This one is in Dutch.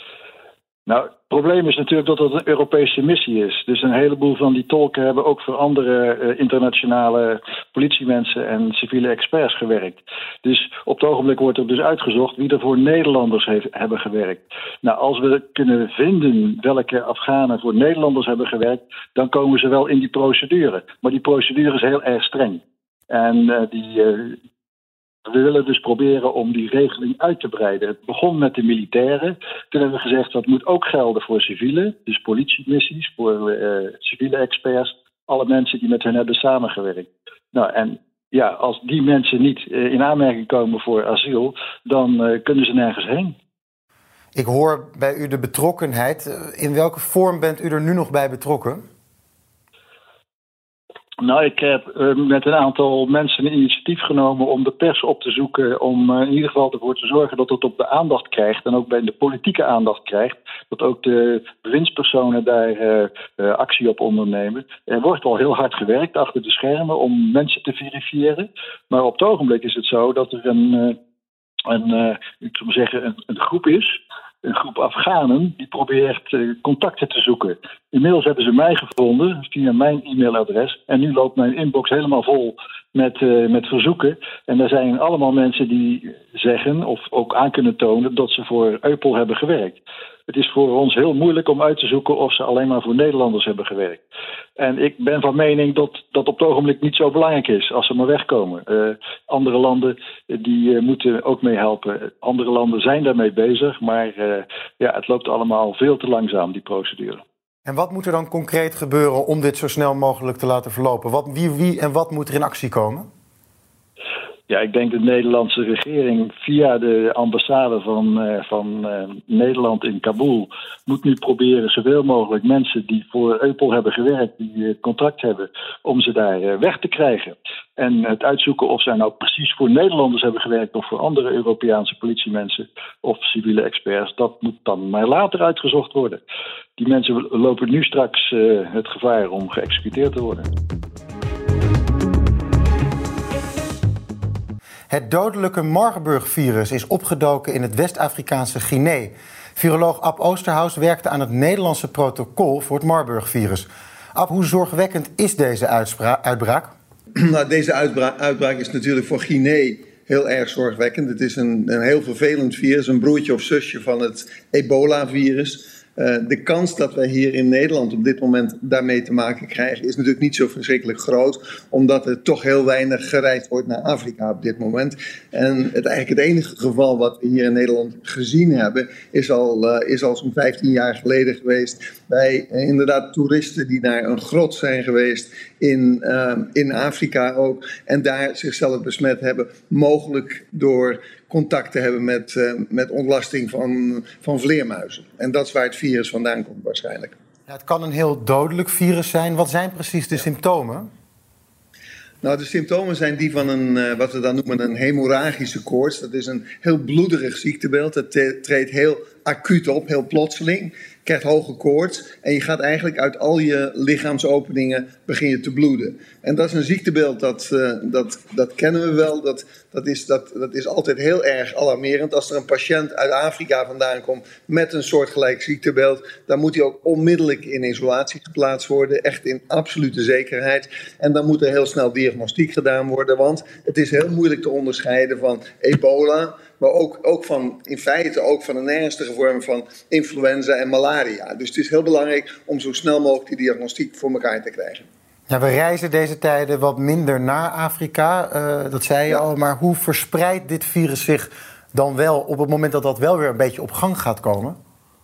Nou, het probleem is natuurlijk dat het een Europese missie is. Dus een heleboel van die tolken hebben ook voor andere uh, internationale politiemensen en civiele experts gewerkt. Dus op het ogenblik wordt er dus uitgezocht wie er voor Nederlanders heeft, hebben gewerkt. Nou, als we kunnen vinden welke Afghanen voor Nederlanders hebben gewerkt, dan komen ze wel in die procedure. Maar die procedure is heel erg streng. En uh, die, uh, we willen dus proberen om die regeling uit te breiden. Het begon met de militairen. Toen hebben we gezegd dat moet ook gelden voor civielen, dus politiemissies, voor uh, civiele experts, alle mensen die met hen hebben samengewerkt. Nou, en ja, als die mensen niet uh, in aanmerking komen voor asiel, dan uh, kunnen ze nergens heen. Ik hoor bij u de betrokkenheid. In welke vorm bent u er nu nog bij betrokken? Nou, ik heb uh, met een aantal mensen een initiatief genomen om de pers op te zoeken. Om uh, in ieder geval ervoor te zorgen dat het op de aandacht krijgt. En ook bij de politieke aandacht krijgt. Dat ook de bewindspersonen daar uh, actie op ondernemen. Er wordt al heel hard gewerkt achter de schermen om mensen te verifiëren. Maar op het ogenblik is het zo dat er een, een, ik zou maar zeggen, een, een groep is een groep Afghanen die probeert uh, contacten te zoeken. Inmiddels hebben ze mij gevonden via mijn e-mailadres. En nu loopt mijn inbox helemaal vol met, uh, met verzoeken. En daar zijn allemaal mensen die zeggen of ook aan kunnen tonen dat ze voor Eupel hebben gewerkt. Het is voor ons heel moeilijk om uit te zoeken of ze alleen maar voor Nederlanders hebben gewerkt. En ik ben van mening dat dat op het ogenblik niet zo belangrijk is als ze maar wegkomen. Uh, andere landen die uh, moeten ook meehelpen. Andere landen zijn daarmee bezig, maar ja, het loopt allemaal veel te langzaam, die procedure. En wat moet er dan concreet gebeuren om dit zo snel mogelijk te laten verlopen? Wat, wie, wie en wat moet er in actie komen? Ja, ik denk de Nederlandse regering via de ambassade van, uh, van uh, Nederland in Kabul moet nu proberen zoveel mogelijk mensen die voor Eupol hebben gewerkt, die uh, contract hebben, om ze daar weg te krijgen. En het uitzoeken of zij nou precies voor Nederlanders hebben gewerkt of voor andere Europese politiemensen of civiele experts, dat moet dan maar later uitgezocht worden. Die mensen lopen nu straks het gevaar om geëxecuteerd te worden. Het dodelijke Marburg-virus is opgedoken in het West-Afrikaanse Guinea. Viroloog Ab Oosterhuis werkte aan het Nederlandse protocol voor het Marburg-virus. Ab, hoe zorgwekkend is deze uitbraak? Nou, deze uitbra uitbraak is natuurlijk voor Guinea heel erg zorgwekkend. Het is een, een heel vervelend virus, een broertje of zusje van het ebola-virus. Uh, de kans dat wij hier in Nederland op dit moment daarmee te maken krijgen, is natuurlijk niet zo verschrikkelijk groot, omdat er toch heel weinig gereisd wordt naar Afrika op dit moment. En het, eigenlijk het enige geval wat we hier in Nederland gezien hebben, is al, uh, is al zo'n 15 jaar geleden geweest bij uh, inderdaad toeristen die naar een grot zijn geweest in, in Afrika ook, en daar zichzelf besmet hebben, mogelijk door contact te hebben met, uh, met ontlasting van, van vleermuizen. En dat is waar het virus vandaan komt waarschijnlijk. Ja, het kan een heel dodelijk virus zijn. Wat zijn precies de ja. symptomen? Nou, de symptomen zijn die van een, uh, wat we dan noemen een hemorragische koorts. Dat is een heel bloederig ziektebeeld. Dat treedt heel acuut op, heel plotseling krijgt hoge koorts en je gaat eigenlijk uit al je lichaamsopeningen begin je te bloeden. En dat is een ziektebeeld, dat, uh, dat, dat kennen we wel. Dat, dat, is, dat, dat is altijd heel erg alarmerend. Als er een patiënt uit Afrika vandaan komt met een soortgelijk ziektebeeld, dan moet hij ook onmiddellijk in isolatie geplaatst worden. Echt in absolute zekerheid. En dan moet er heel snel diagnostiek gedaan worden, want het is heel moeilijk te onderscheiden van ebola maar ook, ook van, in feite ook van een ernstige vorm van influenza en malaria. Dus het is heel belangrijk om zo snel mogelijk die diagnostiek voor elkaar te krijgen. Ja, we reizen deze tijden wat minder naar Afrika, uh, dat zei je ja. al. Maar hoe verspreidt dit virus zich dan wel op het moment dat dat wel weer een beetje op gang gaat komen?